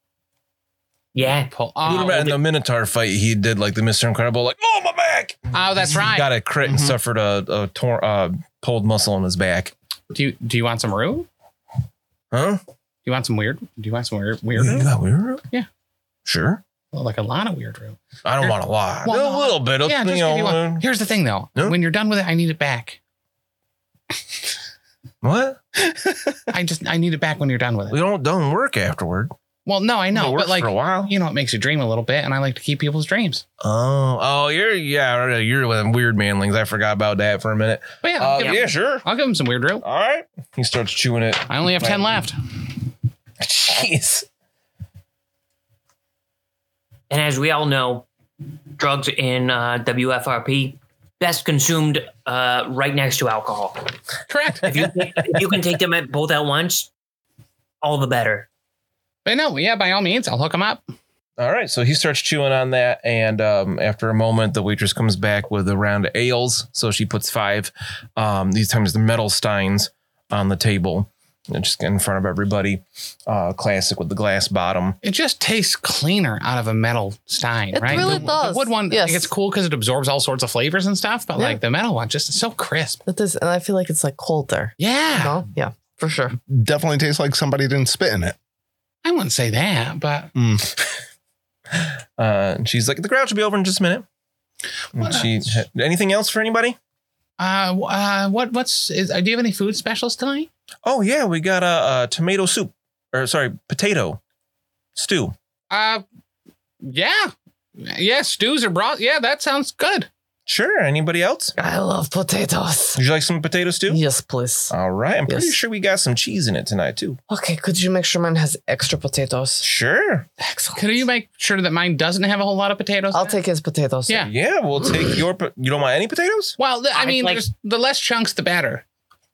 Yeah. Pull- What Oh, about in the Minotaur fight he did like the Mr. Incredible, like, oh my back. oh, that's He right. got a crit and Mhm. suffered a, a tor- uh pulled muscle in his back. Do you do you want some roux? Do Huh? you want some weird? Do you want some weird weird You roux? got weird? Yeah. Sure. Well, like a lot of weird roux. I don't Here. want a lot. Well, a no, little bit. yeah, Yeah, just you give you know, one. Here's the thing though. Yeah. When you're done with it, I need it back. what? I just I need it back when you're done with We it. don't don't work afterward. Well, no, I It know, works but like for a while. you know, it makes you dream a little bit, and I like to keep people's dreams. Oh, oh, you're yeah, right, you're with them weird manlings. I forgot about that for a minute. But yeah, I'll, Uh, give, yeah, sure. I'll give him some weird roux. All right. He starts chewing it. I only have ten left. Jeez. And as we all know, drugs in uh, WFRP best consumed uh, right next to alcohol. Correct. If you, if you can take them at both at once, all the better. But no, yeah, by all means, I'll hook him up. All right. So he starts chewing on that. And um, after a moment, the waitress comes back with a round of ales. So she puts five, um, these times the metal steins on the table. And just in front of everybody. Uh, classic with the glass bottom. It just tastes cleaner out of a metal stein, It right? really the, does. The wood one, Yes. like, it's cool because it absorbs all sorts of flavors and stuff. But Yeah. like the metal one, just is so crisp. That does, and I feel like it's like colder. Yeah, No, yeah, for sure. Definitely tastes like somebody didn't spit in it. I wouldn't say that, but Uh, and she's like, the grouch will be over in just a minute. And What she, else? anything else for anybody? uh, w- uh, what what's is, uh, do you have any food specials tonight? Oh, yeah. We got a, a tomato soup or sorry, potato stew. Uh, yeah, yeah, stews are brought. Yeah, that sounds good. Sure. Anybody else? I love potatoes. Would you like some potato stew? Yes, please. All right. I'm pretty Yes. sure we got some cheese in it tonight, too. Okay, could you make sure mine has extra potatoes? Sure. Excellent. Could you make sure that mine doesn't have a whole lot of potatoes? I'll in it? take his potatoes. Yeah. Yeah, we'll take your. po- You don't want any potatoes? Well, th- I I'd mean, like- there's, the less chunks, the better.